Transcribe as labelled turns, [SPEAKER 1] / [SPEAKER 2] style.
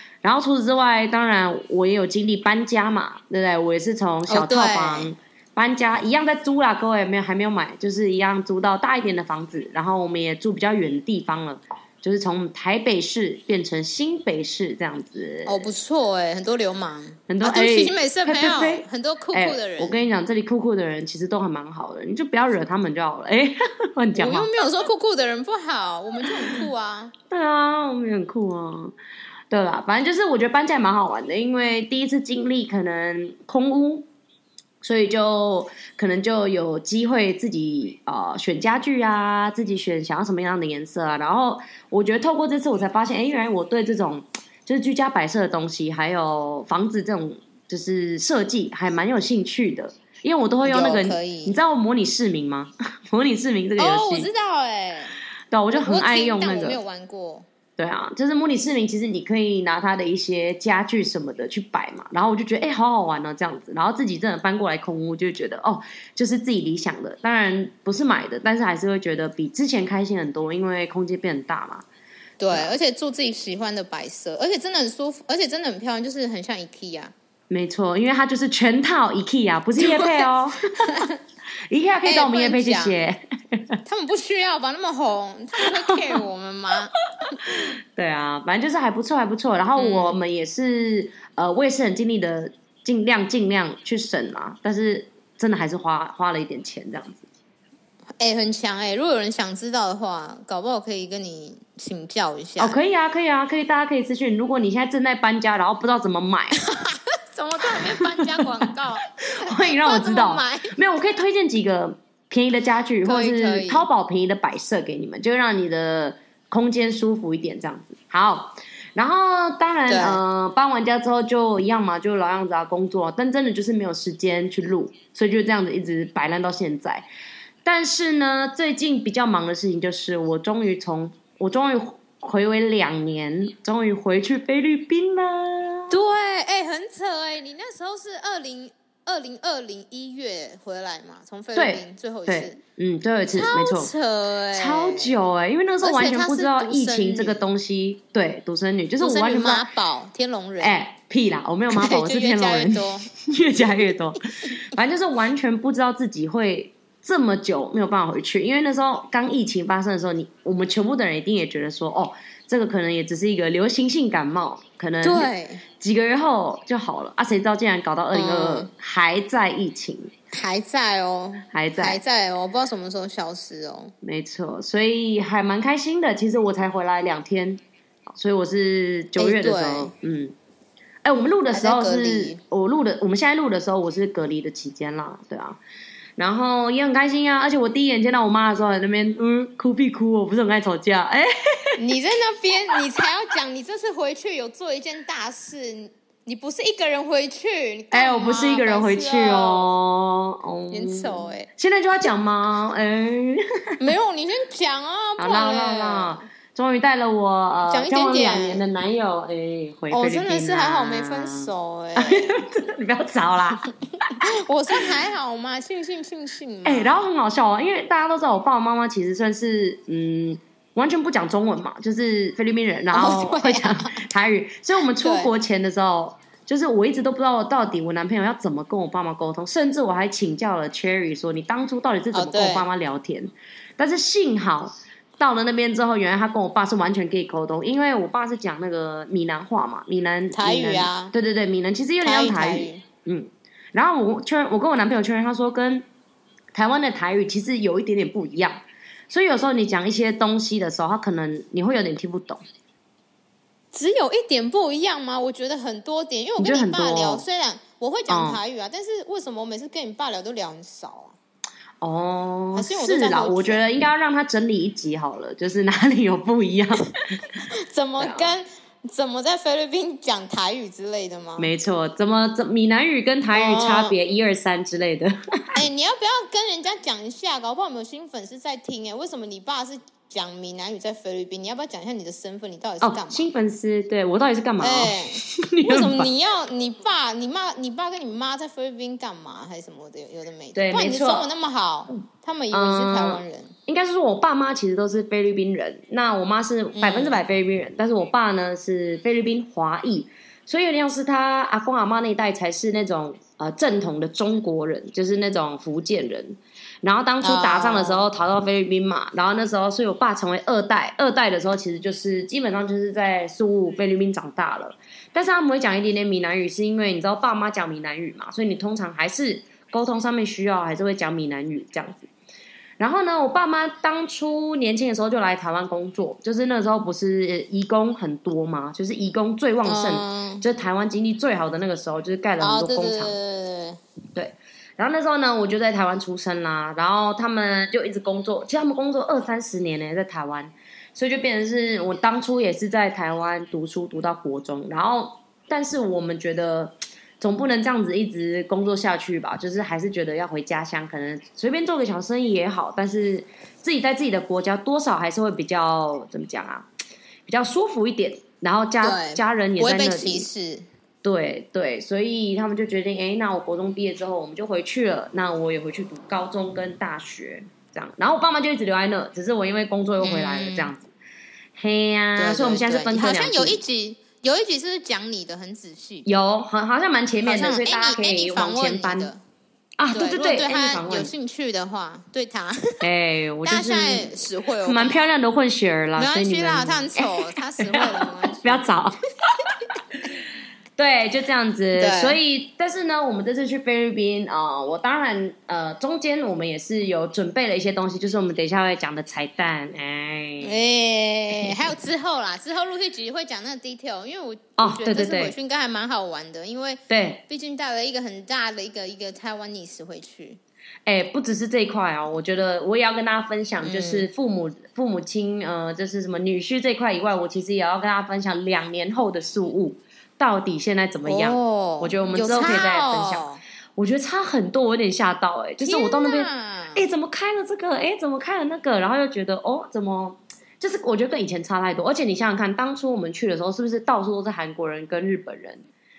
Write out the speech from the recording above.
[SPEAKER 1] 然后除此之外，当然我也有经历搬家嘛，对不对？我也是从小
[SPEAKER 2] 哦对
[SPEAKER 1] 套房搬家，一样在租啦，各位没有还没有买，就是一样租到大一点的房子。然后我们也住比较远的地方了，就是从台北市变成新北市这样子。
[SPEAKER 2] 哦不错哎、很多流氓，
[SPEAKER 1] 很多
[SPEAKER 2] 啊、对不
[SPEAKER 1] 哎
[SPEAKER 2] 起，你每次
[SPEAKER 1] 呸
[SPEAKER 2] 朋
[SPEAKER 1] 呸
[SPEAKER 2] 友
[SPEAKER 1] 呸
[SPEAKER 2] 很多酷酷
[SPEAKER 1] 哎
[SPEAKER 2] 的人，
[SPEAKER 1] 我跟你讲，这里酷酷的人其实都还蛮好的，你就不要惹他们就好了。哎， 乱讲
[SPEAKER 2] 我
[SPEAKER 1] 话
[SPEAKER 2] 又。没有说酷酷的人不好，我们就很 酷啊。
[SPEAKER 1] 对啊，我们很酷啊。对啦，反正就是我觉得搬家也蛮好玩的，因为第一次经历可能空屋，所以就可能就有机会自己呃选家具啊，自己选想要什么样的颜色啊。然后我觉得透过这次我才发现，哎，原来我对这种就是居家摆设的东西，还有房子这种就是设计还蛮有兴趣的，因为我都会用那个，
[SPEAKER 2] 有可以
[SPEAKER 1] 你知道模拟市民吗？模拟市民这个游戏，
[SPEAKER 2] 哦，我知道哎、
[SPEAKER 1] 对啊，我就
[SPEAKER 2] 我
[SPEAKER 1] 很爱
[SPEAKER 2] 听
[SPEAKER 1] 用
[SPEAKER 2] 但
[SPEAKER 1] 那
[SPEAKER 2] 我
[SPEAKER 1] 个
[SPEAKER 2] 没有。玩过。
[SPEAKER 1] 对啊，就是模拟市民，其实你可以拿它的一些家具什么的去摆嘛，然后我就觉得哎、好好玩哦，这样子，然后自己真的搬过来空屋，就觉得哦，就是自己理想的，当然不是买的，但是还是会觉得比之前开心很多，因为空间变很大嘛。
[SPEAKER 2] 对，而且做自己喜欢的摆设，而且真的很舒服，而且真的很漂亮，就是很像 IKEA。
[SPEAKER 1] 没错，因为它就是全套 IKEA，不是叶配哦。IKEA 可以找我们叶配，谢谢。
[SPEAKER 2] 他们不需要吧？那么红，他们会 care 我们吗？
[SPEAKER 1] 对啊，反正就是还不错，还不错。然后我们也是，呃，我也是很尽力的，尽量尽量去省啊，但是真的还是花花了一点钱这样子。
[SPEAKER 2] 哎、很强哎、如果有人想知道的话，搞不好可以跟你请教一下。
[SPEAKER 1] 哦，可以啊，可以啊，可以，大家可以咨询。如果你现在正在搬家，然后不知道怎么 买，
[SPEAKER 2] 怎么在里面搬家广 告？
[SPEAKER 1] 欢迎让我知
[SPEAKER 2] 不
[SPEAKER 1] 道
[SPEAKER 2] 知道怎么。
[SPEAKER 1] 没有，我可以推荐几个便宜的家具，
[SPEAKER 2] 可
[SPEAKER 1] 或
[SPEAKER 2] 以
[SPEAKER 1] 者
[SPEAKER 2] 可
[SPEAKER 1] 是
[SPEAKER 2] 以
[SPEAKER 1] 淘宝便宜的摆设给你们，就会让你的空间舒服一点，这样子。好，然后当然，
[SPEAKER 2] 对
[SPEAKER 1] 呃，搬完家之后就一样嘛，就老样子啊，工作啊，但真的就是没有时间去录，所以就这样子一直摆烂到现在。但是呢，最近比较忙的事情就是，我终于从我终于回违两年，终于回去菲律宾了。
[SPEAKER 2] 对，哎、很扯哎、你那时候是二零二零二零一月回来嘛？从菲律宾最后一
[SPEAKER 1] 对
[SPEAKER 2] 次，，
[SPEAKER 1] 嗯，最后一次，没错
[SPEAKER 2] 超，扯哎、
[SPEAKER 1] 超久哎、因为那个时候完全不知道疫情这个东西。对，独生女就是我
[SPEAKER 2] 独生
[SPEAKER 1] 完
[SPEAKER 2] 女
[SPEAKER 1] 全不知
[SPEAKER 2] 妈
[SPEAKER 1] 道。
[SPEAKER 2] 宝天龙人，
[SPEAKER 1] 哎、屁啦，我没有妈宝，我
[SPEAKER 2] 对
[SPEAKER 1] 是天龙人，
[SPEAKER 2] 就越加越 多
[SPEAKER 1] 越加越多。反正就是完全不知道自己会这么久没有办法回去，因为那时候刚疫情发生的时候，你我们全部的人一定也觉得说，哦，这个可能也只是一个流行性感冒，可能
[SPEAKER 2] 对，
[SPEAKER 1] 几个月后就好了。啊，谁知道竟然搞到二零二二
[SPEAKER 2] 嗯
[SPEAKER 1] 还在疫情，
[SPEAKER 2] 还在哦，
[SPEAKER 1] 还在
[SPEAKER 2] 还在哦，不知道什么时候消失 哦。
[SPEAKER 1] 没错，所以还蛮开心的。其实我才回来两天，所以我是九月的时候，
[SPEAKER 2] 哎
[SPEAKER 1] 嗯，哎、我们录的时候
[SPEAKER 2] 还在隔
[SPEAKER 1] 是
[SPEAKER 2] 离
[SPEAKER 1] 我录的，我们现在录的时候我是隔离的期间啦，对啊，然后也很开心啊。而且我第一眼见到我妈的时候，在那边嗯哭必哭，我不是很爱吵架，哎、
[SPEAKER 2] 你在那边，你才要讲，你这次回去有做一件大事，你你不是一个人回去，你干
[SPEAKER 1] 哎、
[SPEAKER 2] 嘛啊
[SPEAKER 1] 我不是一个人回去，哦，哦，
[SPEAKER 2] 白痴很丑哎、
[SPEAKER 1] 现在就要讲吗？哎、
[SPEAKER 2] 没有，你先讲啊，不
[SPEAKER 1] 好
[SPEAKER 2] 然
[SPEAKER 1] 啦好啦
[SPEAKER 2] 嘞
[SPEAKER 1] 好啦，终于带了我
[SPEAKER 2] 讲
[SPEAKER 1] 呃
[SPEAKER 2] 一
[SPEAKER 1] 交
[SPEAKER 2] 点
[SPEAKER 1] 往
[SPEAKER 2] 点
[SPEAKER 1] 两年的男友哎、回
[SPEAKER 2] 哦，
[SPEAKER 1] 菲律
[SPEAKER 2] 真的
[SPEAKER 1] 宾
[SPEAKER 2] 是还好没
[SPEAKER 1] 啦
[SPEAKER 2] 分手哎、
[SPEAKER 1] 你不要吵 啦！
[SPEAKER 2] 我说还好嘛，庆幸庆幸嘛。
[SPEAKER 1] 哎、然后很好笑啊，因为大家都知道我爸爸妈妈其实算是嗯完全不讲中文嘛，就是菲律宾人，然后
[SPEAKER 2] 对啊
[SPEAKER 1] 会讲台语，所以我们出国前的时候，就是我一直都不知道到底我男朋友要怎么跟我爸妈沟通，甚至我还请教了 Cherry 说你当初到底是怎么
[SPEAKER 2] 哦
[SPEAKER 1] 跟我
[SPEAKER 2] 对
[SPEAKER 1] 爸妈聊天，但是幸好。到了那边之后，原来他跟我爸是完全可以沟通，因为我爸是讲那个闽南话嘛，闽南
[SPEAKER 2] 台语
[SPEAKER 1] 闽
[SPEAKER 2] 啊
[SPEAKER 1] 南对对对，闽南其实有点
[SPEAKER 2] 台
[SPEAKER 1] 像
[SPEAKER 2] 语
[SPEAKER 1] 台
[SPEAKER 2] 台
[SPEAKER 1] 语，
[SPEAKER 2] 语，
[SPEAKER 1] 嗯，然后我确认，我跟我男朋友确认，他说跟台湾的台语其实有一点点不一样，所以有时候你讲一些东西的时候，他可能你会有点听不懂。
[SPEAKER 2] 只有一点不一样吗？我觉得很多点，因为我
[SPEAKER 1] 你觉
[SPEAKER 2] 跟
[SPEAKER 1] 得
[SPEAKER 2] 你爸
[SPEAKER 1] 很多
[SPEAKER 2] 聊，
[SPEAKER 1] 哦
[SPEAKER 2] 虽然我会讲
[SPEAKER 1] 嗯
[SPEAKER 2] 台语啊，但是为什么我每次跟你爸聊都聊很少啊？
[SPEAKER 1] 哦，
[SPEAKER 2] 还是因为我都
[SPEAKER 1] 是
[SPEAKER 2] 在
[SPEAKER 1] 啦，
[SPEAKER 2] 喝酒
[SPEAKER 1] 我觉得应该要让他整理一集好了，就是哪里有不一 样。
[SPEAKER 2] 怎么
[SPEAKER 1] 对啊
[SPEAKER 2] 跟、怎么在菲律宾讲台语之类的吗？
[SPEAKER 1] 没错，怎么怎闽南语跟台语差
[SPEAKER 2] 哦
[SPEAKER 1] 别一二三之类的。
[SPEAKER 2] 哎、你要不要跟人家讲一下？搞不好我们有新粉丝在听哎、为什么你爸是讲闽南语在菲律宾？你要不要讲一下你的身份？你到底是干
[SPEAKER 1] 哦，
[SPEAKER 2] 嘛？
[SPEAKER 1] 新粉丝，对我到底是干嘛、
[SPEAKER 2] 哎、
[SPEAKER 1] 你很
[SPEAKER 2] 为什么
[SPEAKER 1] 烦
[SPEAKER 2] 你要你爸、你妈、你爸跟你妈在菲律宾干嘛，还是什么的？有有的没的。
[SPEAKER 1] 对
[SPEAKER 2] 不然你
[SPEAKER 1] 没
[SPEAKER 2] 的
[SPEAKER 1] 错嗯
[SPEAKER 2] 中文那么好，他们以为你是台湾人。
[SPEAKER 1] 应该是说我爸妈其实都是菲律宾人，那我妈是百分之百菲律宾人，但是我爸呢是菲律宾华裔，所以有点像是他阿公阿妈那一代才是那种呃正统的中国人，就是那种福建人。然后当初打仗的时候逃到菲律宾嘛，然后那时候所以我爸成为二代，二代的时候其实就是基本上就是在苏武菲律宾长大了，但是他们会讲一点点闽南语，是因为你知道爸妈讲闽南语嘛，所以你通常还是沟通上面需要还是会讲闽南语这样子。然后呢，我爸妈当初年轻的时候就来台湾工作，就是那时候不是呃移工很多嘛，就是移工最旺盛，
[SPEAKER 2] 嗯，
[SPEAKER 1] 就是台湾经济最好的那个时候，就是盖了很
[SPEAKER 2] 哦，
[SPEAKER 1] 多
[SPEAKER 2] 对
[SPEAKER 1] 工
[SPEAKER 2] 对对
[SPEAKER 1] 厂。
[SPEAKER 2] 对
[SPEAKER 1] 然后那时候呢，我就在台湾出生啦，然后他们就一直工作，其实他们工作二三十年呢、在台湾，所以就变成是我当初也是在台湾读书读到国中，然后但是我们觉得总不能这样子一直工作下去吧，就是还是觉得要回家乡，可能随便做个小生意也好，但是自己在自己的国家多少还是会比较怎么讲啊，比较舒服一点，然后家
[SPEAKER 2] 对
[SPEAKER 1] 家人也
[SPEAKER 2] 不会
[SPEAKER 1] 在
[SPEAKER 2] 被
[SPEAKER 1] 那
[SPEAKER 2] 歧
[SPEAKER 1] 里，
[SPEAKER 2] 视。
[SPEAKER 1] 对对，所以他们就决定，哎，那我国中毕业之后我们就回去了，那我也回去读高中跟大学这样，然后我爸妈就一直留在那，只是我因为工作又回来了、这
[SPEAKER 2] 嗯
[SPEAKER 1] 样子。嘿呀、
[SPEAKER 2] 对，
[SPEAKER 1] 啊
[SPEAKER 2] 啊
[SPEAKER 1] 所以我们
[SPEAKER 2] 对
[SPEAKER 1] 现在是
[SPEAKER 2] 对
[SPEAKER 1] 分科
[SPEAKER 2] 好
[SPEAKER 1] 两
[SPEAKER 2] 像有
[SPEAKER 1] 地
[SPEAKER 2] 一集，有一集是不是讲你的很仔细，
[SPEAKER 1] 有好好像蛮前面
[SPEAKER 2] 好
[SPEAKER 1] 的，
[SPEAKER 2] 像
[SPEAKER 1] 所以大家可
[SPEAKER 2] Annie-
[SPEAKER 1] 以
[SPEAKER 2] Annie
[SPEAKER 1] 往
[SPEAKER 2] 访问
[SPEAKER 1] 前
[SPEAKER 2] 你
[SPEAKER 1] 翻
[SPEAKER 2] 的。
[SPEAKER 1] 啊，对对
[SPEAKER 2] 如果对
[SPEAKER 1] ，Annie
[SPEAKER 2] 他
[SPEAKER 1] 访
[SPEAKER 2] 有
[SPEAKER 1] 问，
[SPEAKER 2] 兴趣的话，对他，
[SPEAKER 1] 哎，我就
[SPEAKER 2] 大家
[SPEAKER 1] 是
[SPEAKER 2] 现在实会哦，
[SPEAKER 1] 蛮漂亮的混血儿啦，
[SPEAKER 2] 没
[SPEAKER 1] 所以
[SPEAKER 2] 关
[SPEAKER 1] 你
[SPEAKER 2] 系
[SPEAKER 1] 们
[SPEAKER 2] 啦，他 很丑，他实惠了，没关系
[SPEAKER 1] 不要找。 对，就这样子
[SPEAKER 2] 对。
[SPEAKER 1] 所以，但是呢，我们这次去菲律宾啊、呃我当然呃，中间我们也是有准备了一些东西，就是我们等一下会讲的彩蛋。哎，
[SPEAKER 2] 哎、还有之后啦，之后陆续局会讲那个 detail，因为我、
[SPEAKER 1] 哦
[SPEAKER 2] 我觉
[SPEAKER 1] 对对
[SPEAKER 2] 得这次
[SPEAKER 1] 对
[SPEAKER 2] 回去应该还蛮好玩的，因为
[SPEAKER 1] 对，
[SPEAKER 2] 毕竟带了一个很大的一个一个台湾历史回去。
[SPEAKER 1] 哎，不只是这一块啊，我觉得我也要跟大家分享，
[SPEAKER 2] 嗯
[SPEAKER 1] 就是父母、父母亲，呃，就是什么女婿这一块以外，我其实也要跟大家分享两年后的宿务到底现在怎么样。
[SPEAKER 2] 哦
[SPEAKER 1] 我觉得我们
[SPEAKER 2] 有
[SPEAKER 1] 之后可以再来
[SPEAKER 2] 差
[SPEAKER 1] 分享
[SPEAKER 2] 哦
[SPEAKER 1] 我觉得差很多，我有点吓到、哎，就是我到那边
[SPEAKER 2] 天。哪
[SPEAKER 1] 哎、怎么开了这个？哎、怎么开了那个？然后又觉得哦，怎么？就是我觉得跟以前差太多，而且你想想看，当初我们去的时候，是不是到处都是韩国人跟日本人？